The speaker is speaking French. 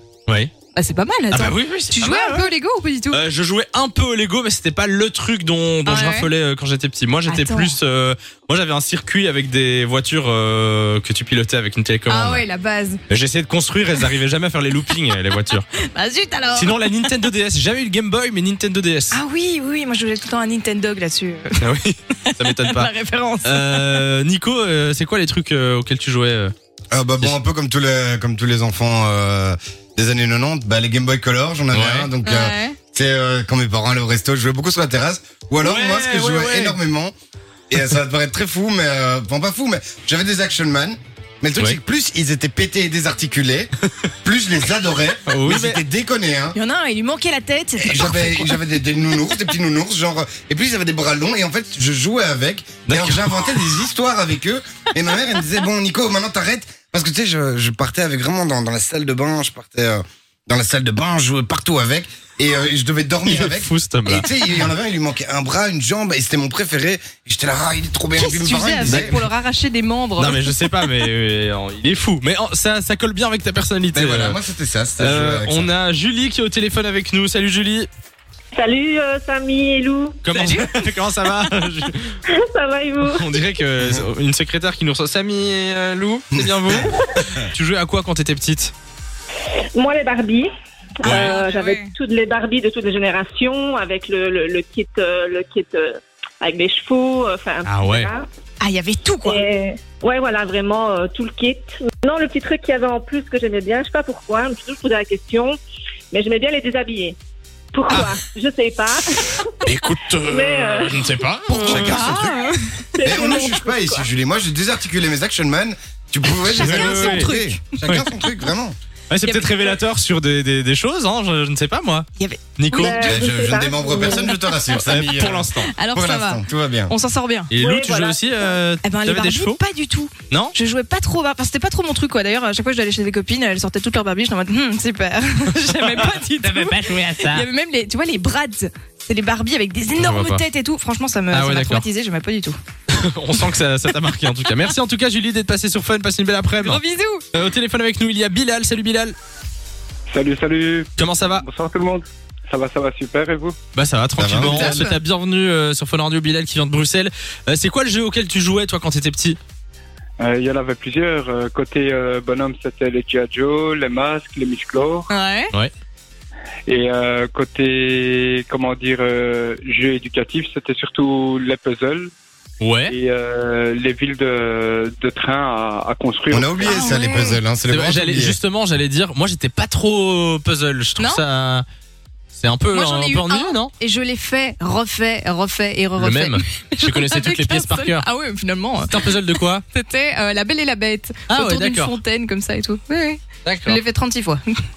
Oui. Bah, c'est pas mal. Attends. Ah bah oui, oui, c'est Tu pas jouais mal, un ouais. peu au Lego ou pas du tout Euh, je jouais un peu au Lego, mais c'était pas le truc dont, dont Ah je ouais. raffolais euh, quand j'étais petit. Moi, j'étais Attends. plus. euh, moi, j'avais un circuit avec des voitures euh, que tu pilotais avec une télécommande. Ah ouais, la base. J'essayais de construire, elles n'arrivaient jamais à faire les loopings, euh, les voitures. Bah zut alors. Sinon, la Nintendo DS. J'ai Jamais eu le Game Boy, mais Nintendo DS. Ah oui, oui, oui, moi je jouais tout le temps à Nintendo là-dessus. euh, Ah oui, ça m'étonne La pas. référence. Euh, Nico, euh, c'est quoi les trucs euh, auxquels tu jouais euh Ah bah bon, un peu comme tous les, comme tous les enfants euh, des années 90, bah les Game Boy Color, j'en avais Ouais. un, donc euh, Ouais. tu sais, euh, quand mes parents allaient au resto, je jouais beaucoup sur la terrasse. Ou alors Ouais, moi, ce que je ouais, jouais ouais. énormément, et euh, ça va te paraître très fou, mais euh, enfin pas fou, mais j'avais des Action Man. Mais le truc Ouais. c'est que plus ils étaient pétés et désarticulés, plus je les adorais. Ah Oui, mais mais- c'était déconné, hein. Il y en a un, il lui manquait la tête. C'était parfait, J'avais quoi. j'avais des, des nounours, des petits nounours, genre. Et puis ils avaient des bras longs, et en fait, je jouais avec. Et alors, j'inventais des histoires avec eux. Et ma mère, elle me disait, bon, Nico, maintenant t'arrêtes. Parce que tu sais, je, je partais avec vraiment dans, dans la salle de bain, je partais euh, dans la salle de bain, je jouais partout avec. Et euh, je devais dormir Il est avec. fou cet Et homme-là. tu sais, il y en avait un, il lui manquait un bras, une jambe, et c'était mon préféré. Et j'étais là, ah, il est trop bien. Et Qu'est-ce puis que mes tu parents, faisais ils disaient, avec pour leur arracher des membres Non mais je sais pas, mais euh, il est fou. Mais oh, ça, ça colle bien avec ta personnalité. Ben voilà, euh. moi c'était ça. c'était jouer Euh, avec ça. on a Julie qui est au téléphone avec nous. Salut Julie. Salut euh, Samy et Lou, Comment, comment ça va ça va et vous On dirait que c'est une secrétaire qui nous reçoit. Samy et euh, Lou, c'est bien vous Tu jouais à quoi quand t'étais petite Moi les Barbies, Ouais. Euh, Ah, j'avais ouais. toutes les Barbies de toutes les générations avec le, le, le kit, euh, le kit euh, avec les chevaux, euh, enfin Ah ouais. etc. Ah, il y avait tout quoi. Et- ouais voilà vraiment euh, tout le kit. Non le petit truc qu'il y avait en plus que j'aimais bien, je sais pas pourquoi, je me suis toujours posé la question, mais j'aimais bien les déshabiller. Pourquoi Je sais pas. Écoute, Mais, euh, je ne sais pas. Chacun son truc. Ah, Mais on ne juge pas ici, Julie. Moi, j'ai désarticulé mes Action Man. Tu pouvais les Chacun arrêter. son truc. Chacun son truc, vraiment. c'est Il y peut-être avait- révélateur sur des, des- des choses, hein, je, je ne sais pas moi. Il y avait- Nico, Oui. Euh, je, je je sais ne pas. démembre personne, je te rassure. euh, Samy, pour euh, l'instant. Alors Pour ça va. l'instant, tout va bien. On s'en sort bien. Et Lou, Oui, tu jouais voilà. aussi euh, Eh ben, les T'avais des Barbies, chevaux pas du tout. Non Je jouais pas trop. Enfin, c'était pas trop mon truc, quoi. D'ailleurs, à chaque fois que j'allais chez des copines, elles sortaient toutes leurs Barbies. J'étais en mode, Hum, super. J'aimais pas du tout. pas joué à ça. Il y avait même les, tu vois, les Brads. C'est les Barbies avec des énormes pas. têtes et tout. Franchement, ça me- Ah ça ouais, m'a d'accord. traumatisé. J'aimais pas du tout. On sent que ça ça t'a marqué en tout cas. Merci en tout cas Julie d'être passée sur Fun, passe une belle Gros après-midi. bisous. Euh, au téléphone avec nous, il y a Bilal. Salut Bilal. Salut, salut. Comment ça va Bonsoir tout le monde. Ça va, ça va, super. Et vous Bah ça va tranquillement. Ça va, on te souhaite la bienvenue euh, sur Fun Radio Bilal qui vient de Bruxelles. Euh, c'est quoi le jeu auquel tu jouais toi quand t'étais petit Euh, Il y en avait plusieurs. Euh, côté euh, bonhomme, c'était les G.I. Joe, les masques, les musclores. Ouais. Et euh, côté, comment dire, euh, jeu éducatif, c'était surtout les puzzles Ouais. et euh, les villes de, de train à, à construire. On a oublié Ah ça, les ouais. puzzles. Hein. C'est le C'est vrai, grand j'allais- oublié. justement, j'allais dire, moi j'étais pas trop euh, puzzle. Je trouve Non ça. C'est un peu, Moi, j'en un ai eu peu ennuyeux, un. Euh, non Et je l'ai fait, refait, refait et Le refait. même. Je connaissais toutes les pièces par cœur. Ah ouais, finalement. C'est un puzzle de quoi C'était euh, La Belle et la Bête. Ah ouais, autour d'une d'accord. fontaine, comme ça et tout. Oui, oui. Je D'accord. l'ai fait 36 fois.